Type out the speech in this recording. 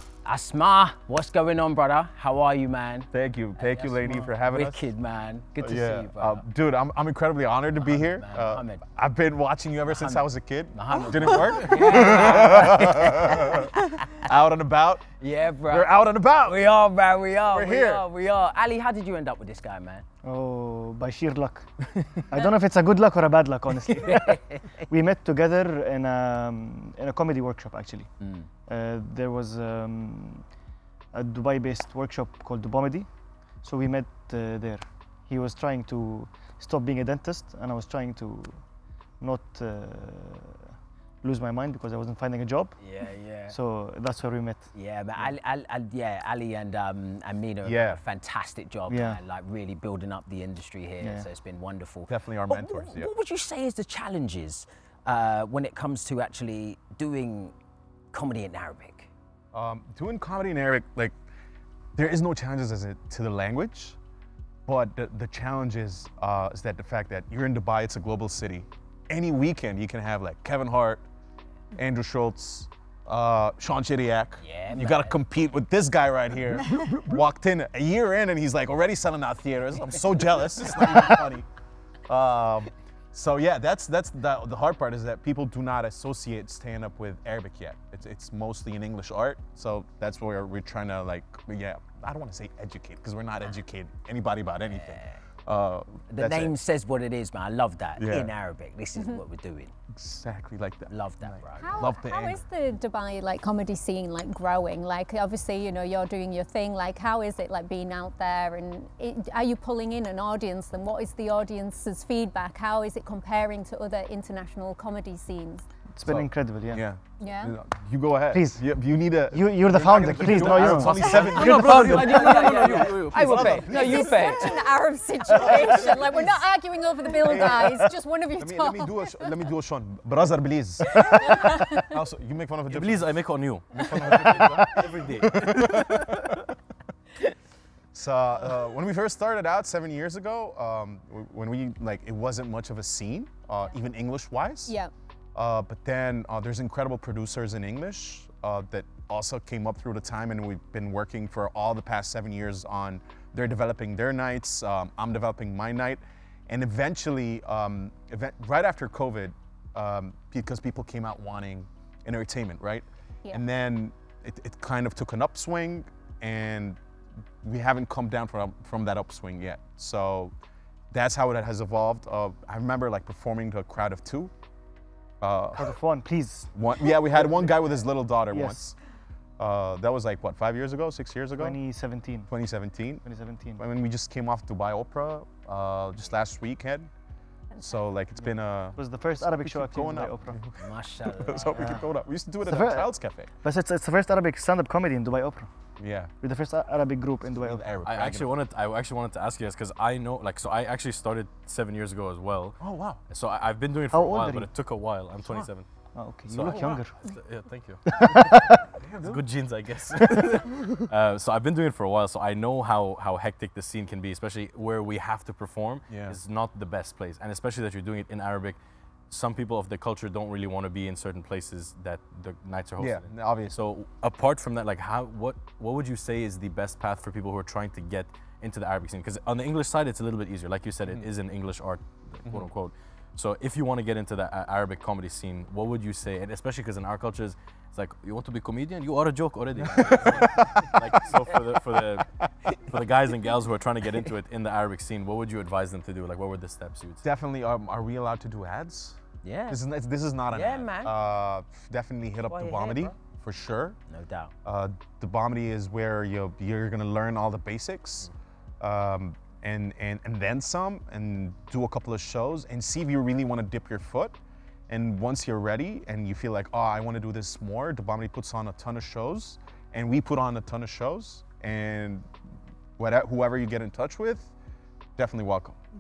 Asma, what's going on, brother? How are you, man? Thank you. Thank you, lady, for having Wicked, us. Wicked, man. Good to yeah. see you, brother. Uh, dude, I'm, I'm incredibly honored to be here. Uh. I've been watching you ever Mohammed. since I was a kid. Mohammed. Didn't work? out and about. Yeah, bro. We're out and about. We are, man. We are. We're we here. Are, we are. Ali, how did you end up with this guy, man? Oh, by sheer luck. I don't know if it's a good luck or a bad luck, honestly. we met together in a, um, in a comedy workshop, actually. Mm. Uh, there was um, a Dubai-based workshop called Dubomedy. So we met uh, there. He was trying to stop being a dentist, and I was trying to not uh, lose my mind because I wasn't finding a job. Yeah, yeah. So that's where we met. Yeah, but Ali, Ali, yeah, Ali and um, and Mina yeah. a fantastic job, yeah. Man, like really building up the industry here. Yeah. So it's been wonderful. Definitely our mentors. What, yeah. what would you say is the challenges uh, when it comes to actually doing comedy in Arabic? Um, doing comedy in Arabic, like, there is no challenges as it to the language, but the, the challenge is, uh, is that the fact that you're in Dubai, it's a global city. Any weekend you can have like Kevin Hart, Andrew Schulz, uh, Sean Shittiak. Yeah, you got to compete with this guy right here. Walked in a year in and he's like already selling out theaters. I'm so jealous. It's not even funny. Um, so yeah, that's that's the, the hard part is that people do not associate stand up with Arabic yet. It's it's mostly an English art. So that's where we're trying to like yeah, I don't want to say educate because we're not educating anybody about anything. Uh, the name it. says what it is, man. I love that yeah. in Arabic. This is mm -hmm. what we're doing. Exactly like that. Love that, bro. How, love the how is the Dubai like comedy scene like growing? Like obviously, you know, you're doing your thing. Like how is it like being out there and it, are you pulling in an audience? And what is the audience's feedback? How is it comparing to other international comedy scenes? It's been so, incredible, yeah. Yeah. Yeah. You go ahead. Please. You, you need a. You, you're the founder. Please, no, you're only seven. You're the founder. I will pay. No, you pay. Such an Arab situation. Like we're not arguing over the bill, guys. Just one of you let me, talk. Let me do a. Let me do a Sean. Brother, please. also, you make fun of a Please, I make on you. Fun of every day. So uh, when we first started out seven years ago, um, when we like, it wasn't much of a scene, uh, even English-wise. Yeah. Uh, but then uh, there's incredible producers in English uh, that also came up through the time, and we've been working for all the past seven years on. They're developing their nights. Um, I'm developing my night, and eventually, um, event, right after COVID, um, because people came out wanting entertainment, right? Yeah. And then it, it kind of took an upswing, and we haven't come down from from that upswing yet. So that's how it has evolved. Uh, I remember like performing to a crowd of two uh, Out of one, please. One, yeah, we had one guy with his little daughter yes. once. Uh, that was like what, five years ago, six years ago? 2017. 2017. 2017. I mean, we just came off Dubai Opera uh, just last weekend. So like it's been a. It was the first Arabic show actually going Dubai Opera. Mashallah. so we keep going up. We used to do it at the Child's Cafe. But it's, it's the first Arabic stand-up comedy in Dubai Opera. Yeah. We're the first Arabic group in Dubai. Arab, I actually wanted I actually wanted to ask you guys because I know like so I actually started seven years ago as well. Oh wow. So I, have been doing it for How a while, but it took a while. I'm 27. Oh, okay. So, you look oh, younger. Wow. Yeah, thank you. it's good genes, I guess. uh, so I've been doing it for a while, so I know how, how hectic the scene can be, especially where we have to perform. Yeah. Is not the best place, and especially that you're doing it in Arabic. Some people of the culture don't really want to be in certain places that the nights are hosted. Yeah, in. obviously. So apart from that, like how what what would you say is the best path for people who are trying to get into the Arabic scene? Because on the English side, it's a little bit easier. Like you said, mm it is an English art, quote mm -hmm. unquote. So if you want to get into the uh, Arabic comedy scene, what would you say? And especially because in our cultures, it's like you want to be a comedian, you are a joke already. like, so for the for the for the guys and gals who are trying to get into it in the Arabic scene, what would you advise them to do? Like, what were the steps you would say? Definitely. Um, are we allowed to do ads? Yeah. This is this is not an yeah, ad. man. Uh, definitely hit up the Dubomedy for sure. No doubt. Uh, Dubomedy is where you you're gonna learn all the basics. Um, and, and, and then some and do a couple of shows and see if you really want to dip your foot. And once you're ready and you feel like, oh, I want to do this more, the Dubomedy puts on a ton of shows and we put on a ton of shows. And whatever, whoever you get in touch with, definitely welcome.